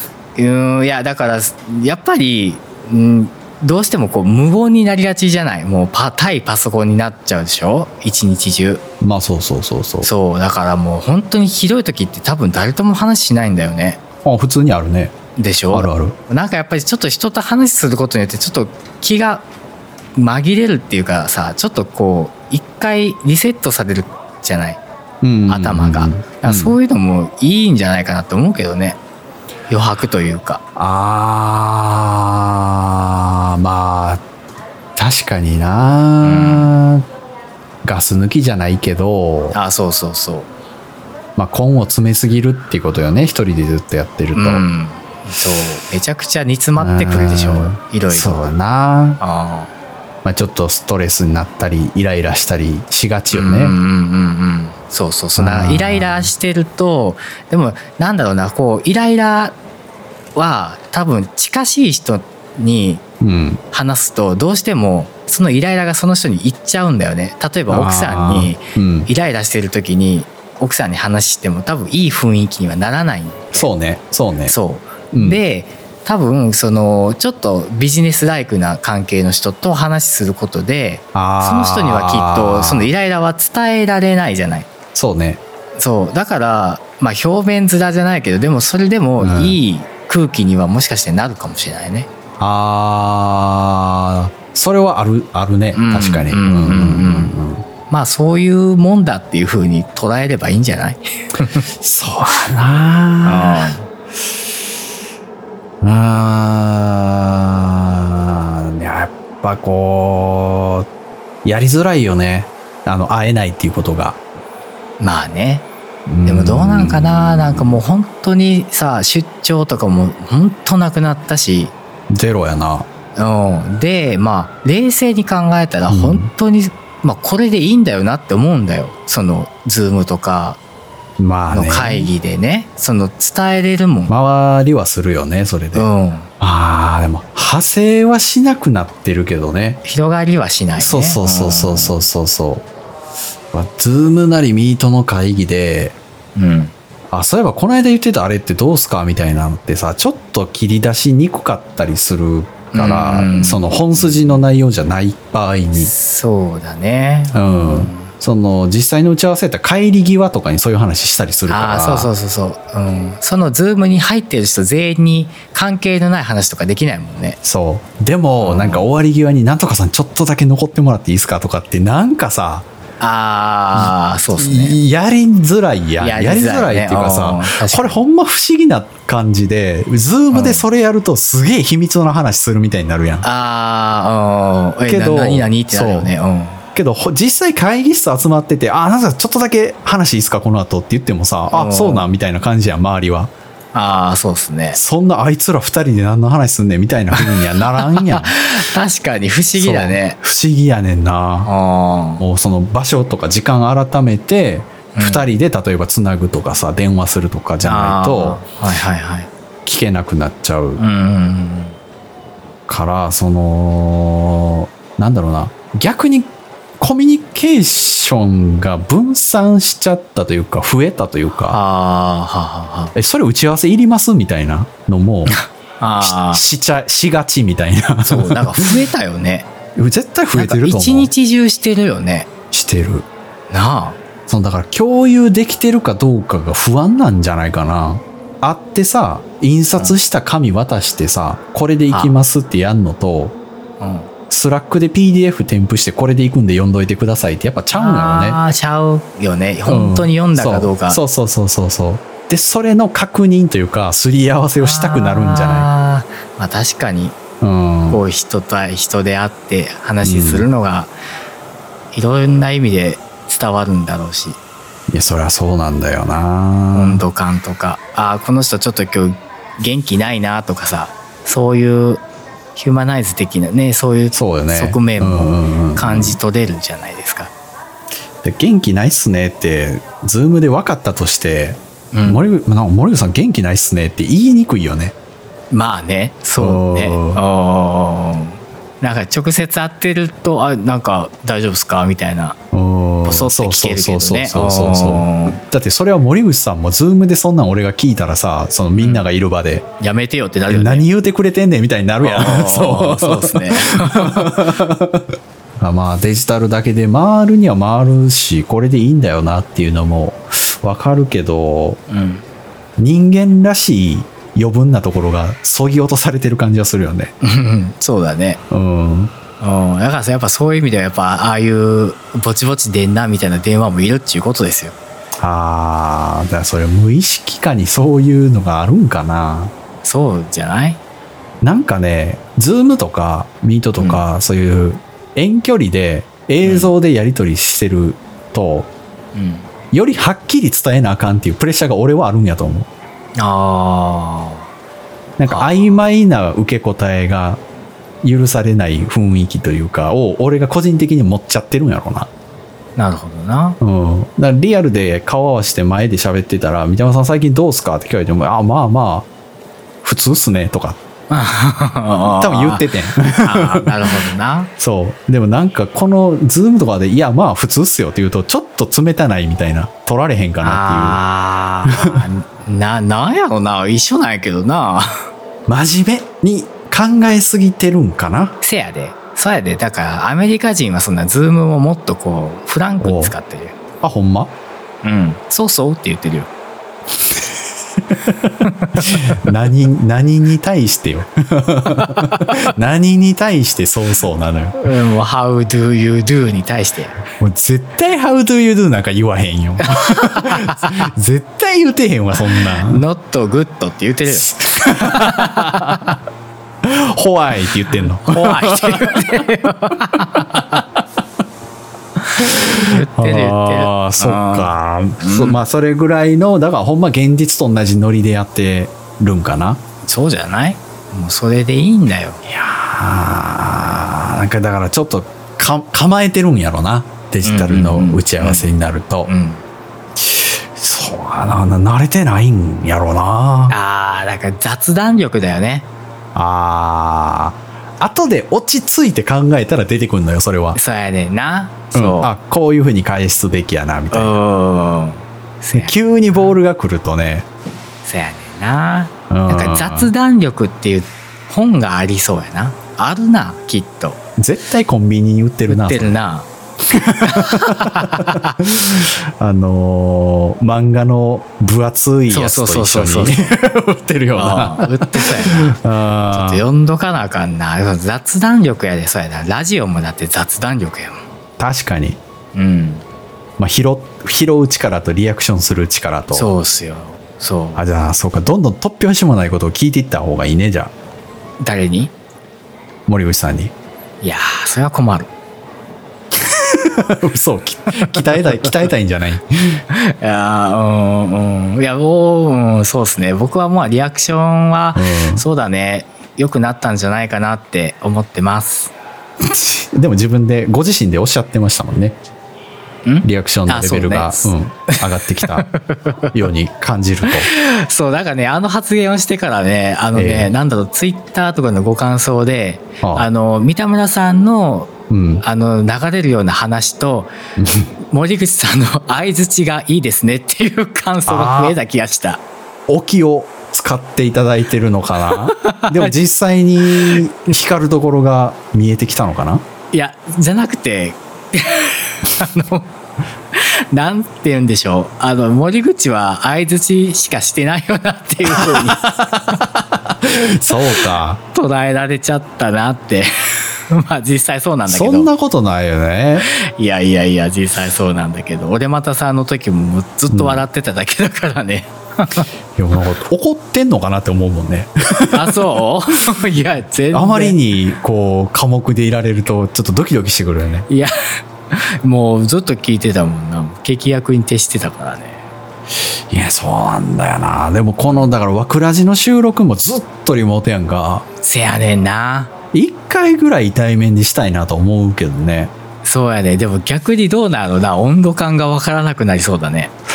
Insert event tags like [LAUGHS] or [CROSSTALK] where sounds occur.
うーんいやだからやっぱり、うん、どうしてもこう無言になりがちじゃないもうパ対パソコンになっちゃうでしょ一日中まあそうそうそうそうそうだからもう本当にひどい時って多分誰とも話しないんだよねあ普通にあるねでしょあるあるなんかやっぱりちょっと人と話することによってちょっと気が紛れるっていうかさちょっとこう一回リセットされるじゃないうん頭が、うだかんらそういうのもいいんじゃないかなと思うけどね余白というかああまあ確かにな、ガス抜きじゃないけど、あそうそうそうまあ、根を詰めすぎるっていうことよね一人でずっとやってると、うん、そうめちゃくちゃ煮詰まってくるでしょうんいろいろそうやなあまあ、ちょっとストレスになったりイライラしたりしがちようんうんね。うんうんそうそうそうだかあらーイライラしてるとでもなんだろうなこうイライラは多分近しい人にうん話すとどうしてもそのイライラがその人に行っちゃうんだよね例えば奥さんにあーうんイライラしてる時に奥さんに話しても多分いい雰囲気にはならないんそうねそうね。そう、うんで多分そのちょっとビジネスライクな関係の人と話しすることでそのあー人にはきっとそのイライラは伝えられないじゃないそうね。そうだからまあ表面面じゃないけどでもそれでもうんいい空気にはもしかしてなるかもしれないね、あーそれはあるあるねうん確かに。うんうんうんうんうんまあそういうもんだっていうふうに捉えればいいんじゃないそうやなああーやっぱこうやりづらいよねあの会えないっていうことがまあねでもどうなんかななんかもう本当にさ出張とかも本当なくなったしゼロやなうん、でまあ冷静に考えたらうん本当に、まあ、これでいいんだよなって思うんだよその Zoom とかまあのね会議でねその伝えれるもん、周りはするよねそれで、あうん、あーでも派生はしなくなってるけどね広がりはしない、ね、そうそうそうそうそうそうそう、まあ、ズームなりミートの会議でうん、うんあそういえばこの間言ってたあれってどうすかみたいなのってさちょっと切り出しにくかったりするから、うんその本筋の内容じゃない場合に、そうだねうんその実際の打ち合わせやって帰り際とかにそういう話したりするからああそうそうそうそう、うん、その Zoom に入ってる人全員に関係のない話とかできないもんねそうでもなんか終わり際に「なんとかさんちょっとだけ残ってもらっていいですか?」とかってなんかさ、ああそうですねやりづらいやんややりりづづららいいねっていうかうんさ確かにこれほんま不思議な感じで Zoom でそれやるとすげえ秘密の話するみたいになるやんああうんえけなど何何ってなるよねうんけどほ実際会議室集まってて「あなんかちょっとだけ話いいっすかこの後って言ってもさ「うあんそうなん」みたいな感じやん周りはああそうですねそんなあいつら二人で何の話すんねんみたいな風にはなら [LAUGHS] んやん確かに不思議だねそう不思議やねんなあもうその場所とか時間改めてうん二人で例えばつなぐとかさ電話するとかじゃないとはいはいはい聞けなくなっちゃううんうんからそのなんだろうな逆にコミュニケーションが分散しちゃったというか増えたというかああははえそれ打ち合わせいりますみたいなのもああししちゃしがちみたいな [LAUGHS] そうなんか増えたよね絶対増えてるなとんか一思う日中してるよねしてるなあそのだから共有できてるかどうかが不安なんじゃないかなあってさ印刷した紙渡してさこれでいきますってやんのとうんスラックで PDF 添付してこれでいくんで読んどいてくださいってやっぱちゃうんやああちゃうよねろね本当に読んだかどうか、んそうそうそうそうそうでそれの確認というかすり合わせをしたくなるんじゃないないまあ確かにうんこう人対人で会って話するのがいろんな意味で伝わるんだろうしいや、そりゃそうなんだよ温な度感とか、ああこの人ちょっと今日元気ないなとかさそういうヒューマナイズ的なねそういうそうよね。側面うんうんうんも感じ取れるじゃないですか。で元気ないっすねって、ズームで分かったとして、うん森口なんか森口さん元気ないっすねって言いにくいよね。まあねそうね。おーおーなんか直接会ってるとあなんか大丈夫ですかみたいなうんボソそうッそとう聞けるけどそうねそうそうそうおそーう。だってそれは森口さんもズームでそんなん俺が聞いたらさ、そのみんながいる場で、やめてよってなるよね。何言うてくれてんねんみたいになるやあーん。そ [LAUGHS] う。そうですね。あまあデジタルだけで回るには回るし、これでいいんだよなっていうのも分かるけど、うん人間らしい余分なところがそぎ落とされてる感じがするよね。うんそうだね。うん。うん、だからさやっぱそういう意味ではやっぱああいうぼちぼちでんなみたいな電話もいるっていうことですよ。ああ、だからそれ無意識下にそういうのがあるんかな。そうじゃないなんかね、ズームとかミートとか、そういう遠距離で映像でやり取りしてると、うん。よりはっきり伝えなあかんっていうプレッシャーが俺はあるんやと思う。あなんか曖昧な受け答えが許されない雰囲気というかを俺が個人的に持っちゃってるんやろうななるほどな。うん、だからリアルで顔合わせて前で喋ってたら「三山さん最近どうすか?」って聞かれても「あまあまあ普通っすね」とか多 [LAUGHS] 多分言っててんあーなるほど [LAUGHS] な。そうでもなんかこのズームとかで「いやまあ普通っすよ」って言うとちょっと冷たないみたいな取られへんかなっああ、な、なんやろな。一緒なんやけどな。ていう真面目に考えすぎてるんかなせやで。そうやで。だから、アメリカ人はそんな、ズームももっとこう、フランクに使ってるよ。あほんまうん。そうそうって言ってるよ。何何に対してよ [LAUGHS] 何に対してそうそうなのようん、もう How do you do に対して。もう絶対「How do you do」なんか言わへんよ [LAUGHS] 絶対言うてへんわそんなん Not good って言ってるよ。ホワイって言ってんの怖いって言ってるよ。言ってる言ってる。ああそっか、そまあそれぐらいのだからほんま現実と同じノリでやってるんかなうん。そうじゃないもうそれでいいんだよ。あーなんかだからちょっとか構えてるんやろなデジタルの打ち合わせになるとうん。そうやなな慣れてないんやろなああ、だから雑談力だよね。あー後で落ち着いて考えたら出てくるのよそれはそうやねんな。うんあこういうふうに返すべきやなみたいなうん。そうや急にボールが来るとねそうやねんな。うんなんか雑談力っていう本がありそうやな。あるな、きっと。絶対コンビニに売ってる売なってるな。あのー漫画の分厚いやつと一緒にそうそうそうそう売 [LAUGHS] ってるような。うん売ってそうやな。ちょっあとー読んどかなあかんな。雑談力やで、そうやな。ラジオもだって雑談力やもん。確かに、うん。まあ、拾拾う力とリアクションする力とそうっすよ。そあじゃあそうかどんどん突拍子もないことを聞いていった方がいいねじゃあう。誰に森口さ [LAUGHS] んにいやー、それは困 [LAUGHS] る。嘘をき鍛えたい鍛えたいんじゃないいやーうんうんいやもう、うんそうですね僕はまあリアクションは、うんそうだね良くなったんじゃないかなって思ってますでも自分でご自身でおっしゃってましたもんねんリアクションのレベルがあそうねうん、上がってき [LAUGHS] たように感じると [LAUGHS] そうなんかねあの発言をしてからねあのね、ええなんだろうツイッターとかのご感想であああの三田村さんのうんあの流れるような話と森口さんの [LAUGHS] 相づちがいいですねっていう感想が増えた気がした置きを使っていただいてるのか [LAUGHS] なでも実際に光るところが見えてきたのかないやじゃなくて [LAUGHS] あのなんて言うんでしょうあの森口は相づちしかしてないよなっていうふうにそうか捉えられちゃったなって [LAUGHS] まあ実際そうなんだけどそんなことないよねいやいやいや実際そうなんだけど俺またさんの時もずっと笑ってただけだからね、いやなんか怒ってんのかなって思うもんねあそう [LAUGHS] いや全然あまりにこう寡黙でいられるとちょっとドキドキしてくるよねいやもうずっと聞いてたもんな劇役に徹してたからねいやそうなんだよなでもこのだから枠ラジの収録もずっとリモートやんかせやねんな一回ぐらい対面にしたいなと思うけどねそうやね。でも逆にどうなのな温度感がわからなくなりそうだね。